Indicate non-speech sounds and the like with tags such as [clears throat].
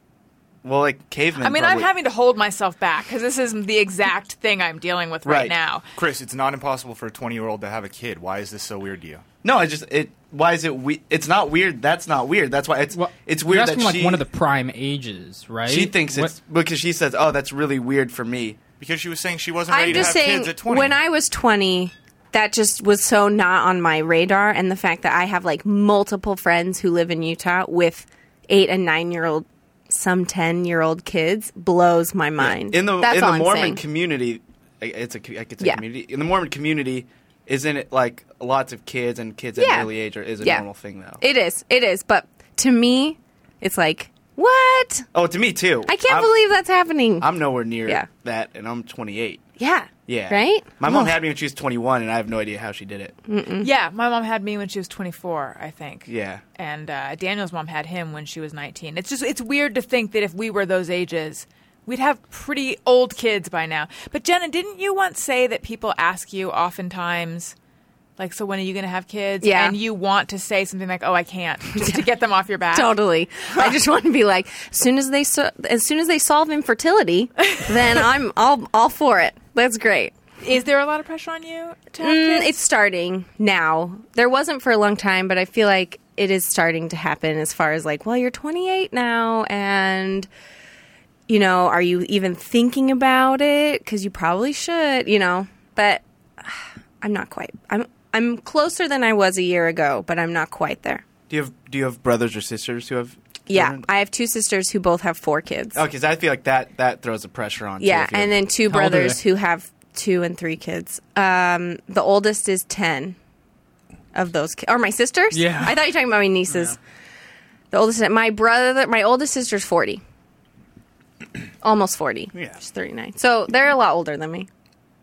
well, like cavemen. I mean, I'm probably- having to hold myself back because this is the exact thing I'm dealing with right, Right. now. Chris, it's not impossible for a 20 year old to have a kid. Why is this so weird to you? No, I just it. Why is it? We- it's not weird. That's not weird. That's why it's Well, it's weird You're that asking like she one of the prime ages, right? she thinks What- it's because she says, "Oh, that's really weird for me." Because she was saying she wasn't ready I'm to just have saying, kids at 20. when I was 20, that just was so not on my radar. And the fact that I have like multiple friends who live in Utah with eight and nine year old, some 10 year old kids blows my mind. in the That's in the all I'm Mormon saying. community, I- it's a, co- like, it's a Yeah. community. In the Mormon community, isn't it like lots of kids and kids at Yeah. an early age are, is a Yeah. normal thing though? It is. It is. But to me, it's like, what? oh, to me too. I can't I'm- believe that's happening. I'm nowhere near Yeah. that, and I'm 28. yeah. Yeah, Right? My mom Ugh. Hmm. had me when she was 21, and I have no idea how she did it. Yeah, my mom had me when she was 24, I think. Yeah. And uh, Daniel's mom had him when she was 19. It's just, it's weird to think that if we were those ages, we'd have pretty old kids by now. But Jenna, didn't you once say that people ask you oftentimes, like, so when are you going to have kids? Yeah. And you want to say something like, oh, I can't, just to get them off your back. [laughs] Totally. I just want to be like, as soon as they so- as soon as they solve [laughs] infertility, then I'm all all for it. That's great. Is there a lot of pressure on you to have Mm, kids? it's starting now. There wasn't for a long time, but I feel like it is starting to happen. As far as like, well, you're 28 now, and you know, are you even thinking about it? Because you probably should, you know. But [sighs] I'm not quite. I'm I'm closer than I was a year ago, but I'm not quite there. Do you have Do you have brothers or sisters who have? Yeah, children? I have two sisters who both have four kids. Oh, because I feel like that that throws the pressure on. too, Yeah, if you and have- then two How old are brothers they? who have two and three kids. Um, the oldest is ten of those, ki- or my sisters. Yeah. I thought you were talking about my nieces. The oldest, my brother, my oldest sister's forty, [clears throat] almost forty. Yeah. she's thirty nine. So they're a lot older than me.